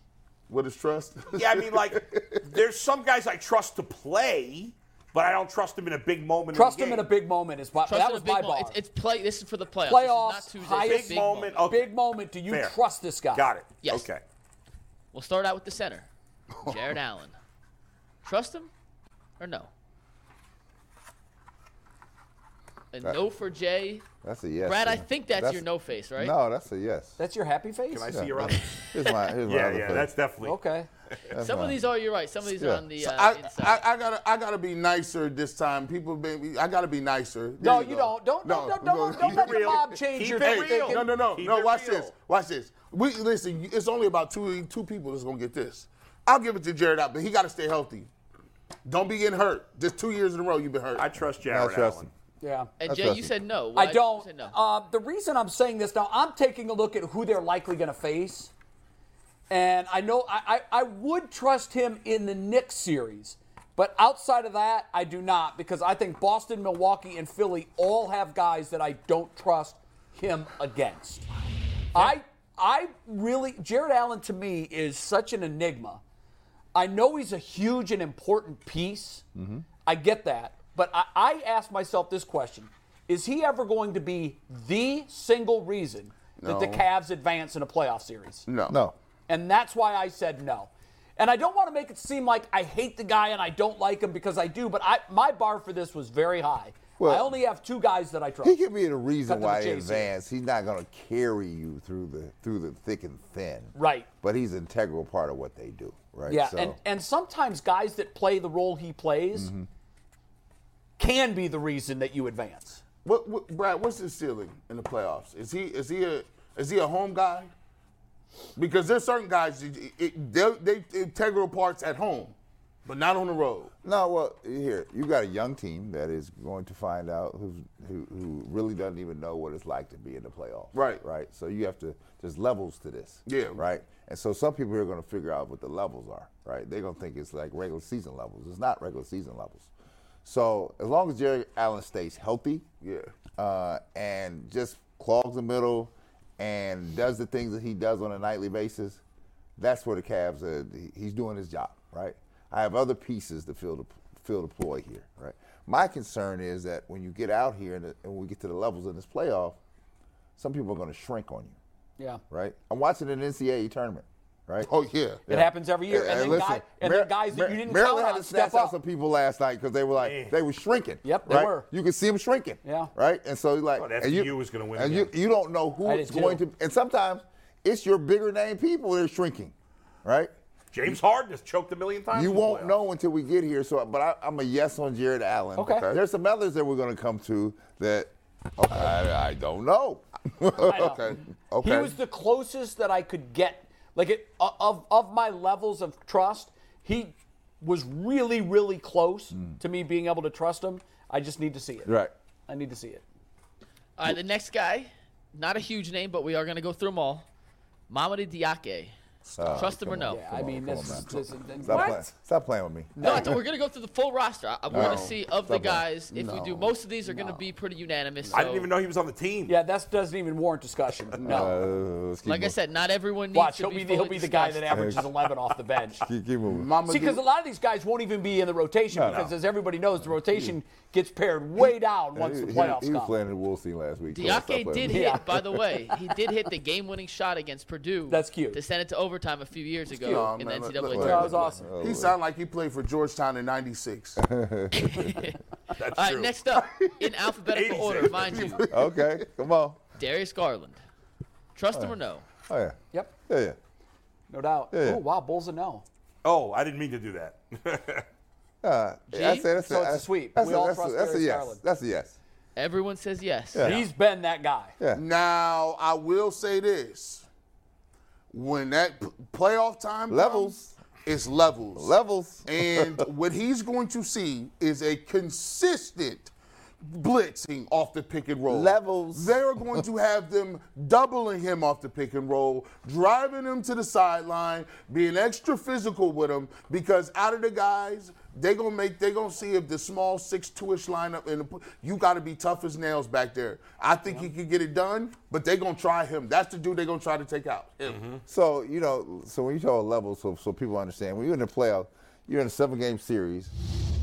With his trust. Yeah, I mean, like, there's some guys I trust to play, but I don't trust them in a big moment. Trust in the him in a game. big moment is my, Trust that in a was big my moment. bar. It's, it's play. This is for the playoffs. Playoffs, this is not Tuesday. highest- It's a Big moment. Okay. big moment. Do you Fair. trust this guy? Got it. Yes. Okay. We'll start out with the center, Jared Allen. Trust him or no? A no for Jay. That's a yes. Brad, I man. think that's, That's- your no face, right? No, that's a yes. That's your happy face? Can I see your other? Here's my, here's my Yeah, other yeah, face. that's definitely. Okay. Some of these are you're right. Some of these Yeah. are on the uh, I, inside. I, I gotta I gotta be nicer this time. People been I gotta be nicer. There No, you you go. don't. Don't no, No, no, go- no, don't let the real. mob change Keep your it thinking. real. No, no, no, Keep no. it Watch real. this. Watch this. We listen. you- It's only about two two people that's gonna get this. I'll give it to Jared out, but he gotta stay healthy. Don't be getting hurt. Just two years in a row you've been hurt. I trust I Jared trust Allen. him. Yeah. and Jay, trust you you. said no. Why I did you don't. say no? Uh, the reason I'm saying this now, I'm taking a look at who they're likely going to face, and I know I, I, I would trust him in the Knicks series, but outside of that, I do not because I think Boston, Milwaukee, and Philly all have guys that I don't trust him against. I I really Jared Allen to me is such an enigma. I know he's a huge and important piece. Mm-hmm. I get that. But I, I ask myself this question Is he ever going to be the single reason that the No. Cavs advance in a playoff series? no, No. And that's why I said no. And I don't want to make it seem like I hate the guy and I don't like him because I do, but I, my bar for this was very high. I Well, only have two guys that I trust. He could be the reason Cut to the why in chase here. advance he's not going to carry you through the through the thick and thin. Right. But he's an integral part of what they do. Right. Yeah, So, Mm-hmm. and, and sometimes guys that play the role he plays can be the reason that you advance. What, what Brad? What's his ceiling in the playoffs? Is he is he a is he a home guy? Because there's certain guys it, it, they're- they integral parts at home, but not on the road. no, well, here you got a young team that is going to find out who's, who who really doesn't even know what it's like to be in the playoffs. Right. Right. So you have to. There's levels to this. Yeah. Right. And so some people are going to figure out what the levels are. Right. They're going to think it's like regular season levels. It's not regular season levels. So as long as Jerry Allen stays healthy, Yeah. uh, and just clogs the middle and does the things that he does on a nightly basis, that's where the Cavs are. He's doing his job, right? I have other pieces to fill the fill the ploy here, right? My concern is that when you get out here and, and we get to the levels in this playoff, some people are going to shrink on you, Yeah. right? I'm watching an NCAA tournament, right? Oh yeah. It happens every year. And, then, guy, and Mar- then guys that Mar- you didn't Maryland count had on to snatch step out up. some people last night because they were like they were shrinking. Yep, they right? were. You could see them shrinking. Yeah. right. And so like, Oh, the and you FDU was gonna win And again. you you don't know who I it's did going too. to. And sometimes it's your bigger name people that are shrinking, right? James Harden has choked a million times. You in the won't playoffs. know until we get here. So, but I, I'm a yes on Jared Allen. Okay. Okay. There's some others that we're going to come to that I, I don't know. Okay. Okay. He was the closest that I could get. Like it of of my levels of trust, he was really really close to me being able to trust him. I just need to see it. Hmm. right. I need to see it. All right, the next guy, not a huge name, but we are going to go through them all. Mamadou Diake. Trust him or no? Yeah, I mean Oh, come this on, is this is Stop what? playing. Stop playing with me. No, I thought we're going to go through the full roster. I, I want No. to see of the Stop lying. guys. If we do, No. most of these are going to be pretty unanimous. I didn't so- even know he was on the team. Yeah, that doesn't even warrant discussion. No. Uh, let's keep Like I moving. said, not everyone needs Watch, to he'll be, be, the, he'll fully be the guy that discussed. averages 11 off the bench. keep, keep moving. Mama See, because a lot of these guys won't even be in the rotation because, as everybody knows, the rotation gets paired way down once the He- he- playoffs He, was come. playing in the Wolves team last week. Come on, stop Diake playing with did me. hit, Yeah. by the way. He did hit the game-winning shot against Purdue. That's cute. To send it to overtime a few years ago Aw, in man, the look, NCAA look, tournament. That was awesome. Oh. He sounded like he played for Georgetown in '96. that's All right, true. next up, in alphabetical order, mind you, Okay, come on. Darius Garland. Trust him or no? Oh yeah, Yep, yeah, yeah. no doubt. Yeah. Oh, wow, Bulls a no. Oh, I didn't mean to do that. Uh, that's it. That's So it. it's a That's- sweep. That's We a, all that's a, trust that's a Darius yes. Garland. That's a yes. Everyone says yes. He's been that guy. Now I will say this: when that p- playoff time comes, Levels. it's levels. Levels. and what he's going to see is a consistent blitzing off the pick and roll. Levels. They are going to have them doubling him off the pick and roll, driving him to the sideline, being extra physical with him because out of the guys, they gonna make they gonna see if the small six two ish lineup in the p- you got to be tough as nails back there. I think he can get it done, but they gonna try him. That's the dude they gonna try to take out. So you know, so when you talk levels, so so people understand, when you're in the playoff, you're in a seven-game series.